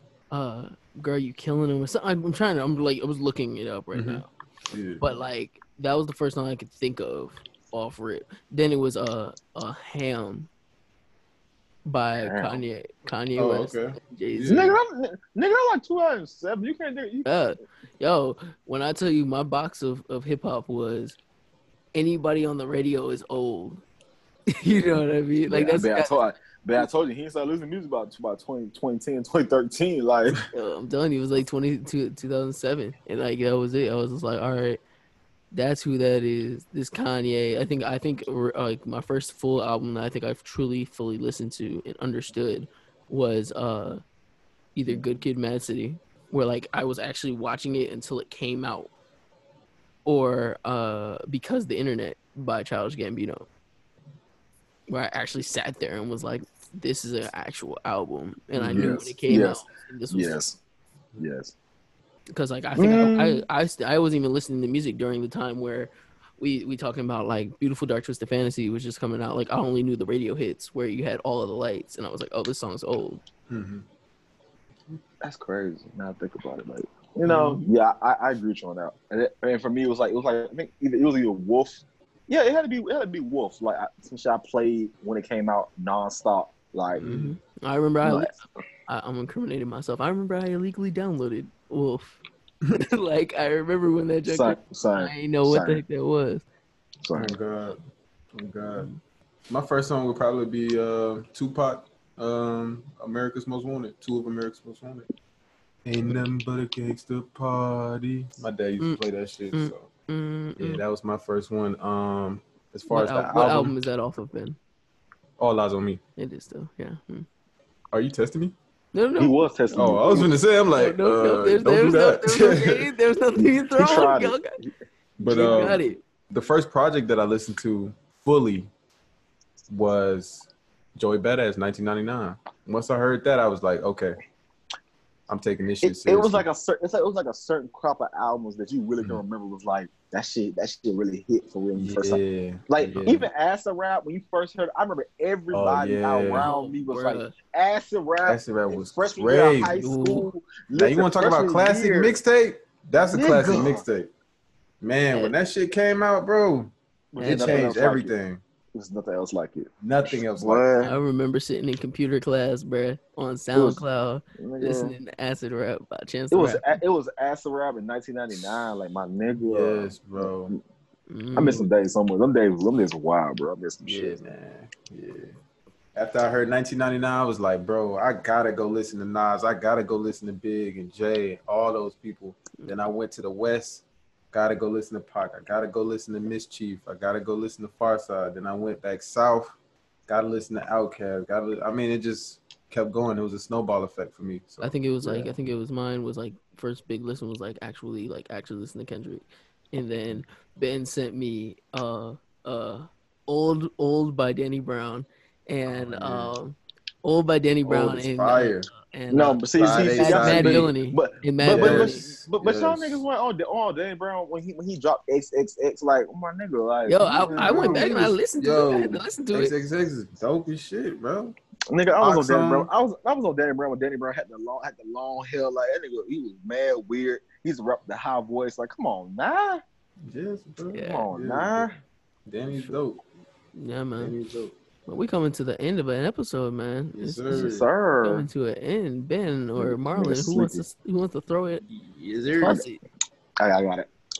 uh girl you killing him. So I'm I'm trying to I'm like I was looking it up right Mhm. now, Yeah. but like that was the first song I could think of off rip. Then it was uh a ham by Ham. Kanye Kanye Oh, West okay. Jay Z. Yeah. Nigga, I'm, nigga, I'm like two hundred seven. You can't do. You, Yeah. Yo, when I tell you my box of, of hip hop was anybody on the radio is old. you know what I mean? Like Yeah, that's but I told, but I told you he ain't started listening to music about about 20, 2010, 2013. Like uh, I'm telling you, it was like 20, two- 2007. And like that was it. I was just like, all right, that's who that is. This Kanye. I think I think uh, like my first full album that I think I've truly fully listened to and understood was uh either Good Kid Mad City, where like I was actually watching it until it came out. Or uh Because the Internet by Childish Gambino. Where I actually sat there and was like, this is an actual album. And I knew when Yes, it came yes, out. This was yes, yes. because like I think Mm. I, I I st- I wasn't even listening to music during the time where we we talking about like beautiful dark twisted fantasy was just coming out. Like I only knew the radio hits where you had all of the lights, and I was like, oh, this song's old. Mhm. That's crazy. Now I think about it, like you know, yeah, I, I agree with you on that. And, it, and for me, it was like it was like I think either, it was either Wolf. Yeah, it had to be it had to be Wolf. Like I, some shit I played when it came out nonstop. Like, hmm Mm-hmm. I remember I, like, I I'm incriminating myself. I remember I illegally downloaded Wolf. like I remember when that joke. son, I son, didn't know what the Sorry. heck that was. Oh son. Um, God. Oh God. My first song would probably be uh, Tupac. um, America's Most Wanted, two of America's Most Wanted. Ain't nothing but a gangster party. My dad used to Mm. play that shit. Mm. So Mm, yeah, mm. that was my first one. Um, as far What, as the al- album, what album is that off of, Ben? all eyes on me. It is though, yeah. Mm. Are you testing me? No, He no, was testing. Oh, me. I was gonna say, I'm no, like, no, no. uh, There's, don't do there's, no, there's, no that. shade. there's nothing you throw. tried Y'all it. got, but you um, got it. the first project that I listened to fully was Joey Badass 1999. Once I heard that, I was like, okay, I'm taking this shit it, seriously. it was like a certain. It's like, it was like a certain crop of albums that you really can Mhm. remember was like that shit. That shit really hit for real. When you first heard. yeah, Like yeah. Oh, even acid rap when you first heard. it, I remember everybody yeah. around me was like Oh, Bruh. acid rap. Acid rap was freshman year of crazy. high school. Now you Listen, want to talk about freshman classic year- mixtape? That's a classic Nigga. mixtape. Man, when that shit came out, bro, There's it That's- nothing else changed like it. everything. There's nothing else like it. Nothing else like Boy, I remember sitting in computer class, bruh, on Eh. was- SoundCloud, nigga. listening to acid rap by Chance It the was Rapper. a- it was acid rap in 1999. Like my nigga. Yes, bro. Mm. I miss some days somewhere. Them days, them days were wild, bro. I miss some Yeah, shit. man. Yeah. After I heard 1999, I was like, bro, I gotta go listen to Nas. I gotta go listen to Big and Jay and all those people. Then I went to the West. Gotta go listen to Pac. I gotta go listen to Mischief. I gotta go listen to Farside. Then I went back south. Gotta listen to Outkast. Gotta. li- I mean, it just kept going. It was a snowball effect for me. So I think it was like yeah. I think it was mine was like first big listen was like actually like actually listen to Kendrick, and then Ben sent me uh uh old old by Danny Brown, and Oh, yeah. um old by Danny Old Brown is and uh, fire. and No, uh, but see, see, Friday, see Mad, y'all- Saturday. Mad but- Villainy But and Mad but, but, but, Villainy. Yes, but, but yes. y'all niggas went on the on Danny Brown when he when he dropped XXX like oh my nigga like Yo, I, man, I went Bro, back he and I was- listened to it. I had to yo, listen to it. XXX is dope as shit, bro. nigga I was Ox on Danny on. Brown I was I was on Danny Brown when Danny Brown had the long had the long hair like that nigga he was mad weird he's rap the high voice like come on nah Yes, bro. Yeah. come on Yeah, nah bro. Danny's dope. Yeah, man. Danny's dope. But we coming to the end of an episode, man. Yes, It's- it's sir. sir coming to an end. Ben or Nigga- nigga Marlon, who wants to who wants to throw it? Yes, Toss it. I, I got it